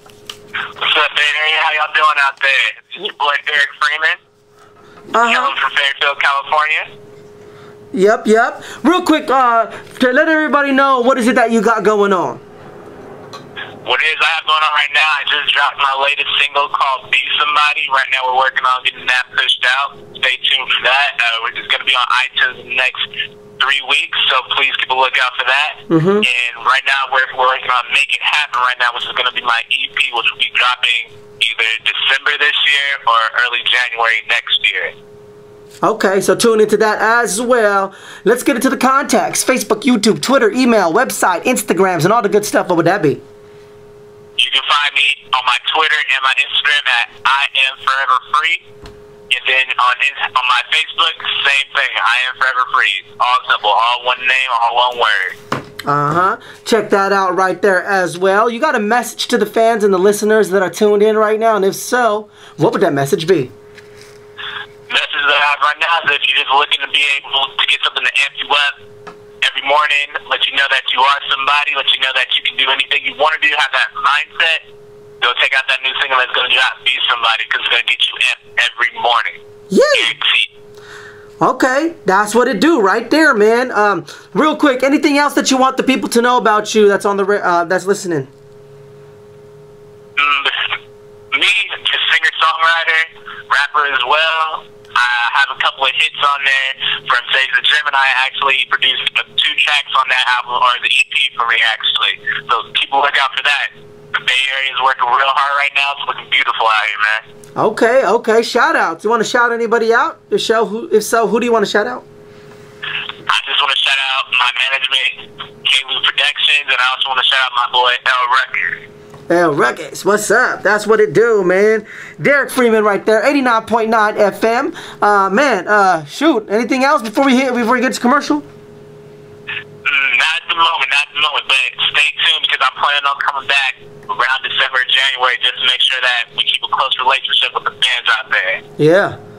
What's up, Barry? How y'all doing out there? It's your boy Derek Freeman. Uh-huh. Coming from Fairfield, California. Yep, yep. Real quick, uh, to let everybody know, what is it that you got going on? What it is I have going on right now, I just dropped my latest single called Be Somebody. Right now we're working on getting that pushed out. Stay tuned for that. Uh, just going to be on iTunes next three weeks, so please keep a lookout for that. Mhm. And right now we're, we're working on Make It Happen right now, which is going to be my EP, which will be dropping either December this year or early January next year. Okay, so tune into that as well. Let's get into the contacts. Facebook, YouTube, Twitter, email, website, Instagrams, and all the good stuff. What would that be? You can find me on my Twitter and my Instagram at I am forever free. Then on in- on my Facebook, same thing. I am forever free. All simple, all one name, all one word. Uh-huh. Check that out right there as well. You got a message to the fans and the listeners that are tuned in right now, and if so, what would that message be? Message that I have right now is if you're just looking to be able to get something to amp you up every morning, let you know that you are somebody, let you know that you can do anything you want to do, have that mindset. Go check out that new single that's going to drop, Be Somebody, because it's going to get you amped every morning. Yeah. Guaranteed. Okay, that's what it do right there, man. Um, real quick, anything else that you want the people to know about you that's on the uh, that's listening? Mm, me, just singer songwriter, rapper as well. I have a couple of hits on there from Sage the Gemini. I actually produced uh, two tracks on that album, or the EP for me, actually. So keep a lookout for that. The Bay Area is working real hard right now. It's looking beautiful out here, man. Okay, okay. Shout outs. You want to shout anybody out? If so, who? If so, who do you want to shout out? I just want to shout out my management, K-Lou Productions, and I also want to shout out my boy, L Record. L Records, what's up? That's what it do, man. Derek Freeman right there, 89.9 FM. Uh, man, uh, shoot. Anything else before we hit before we get to commercial? Mm, not at the moment, not at the moment, but stay tuned because I'm planning on coming back around December, January, just to make sure that we keep a close relationship with the fans out there. Yeah.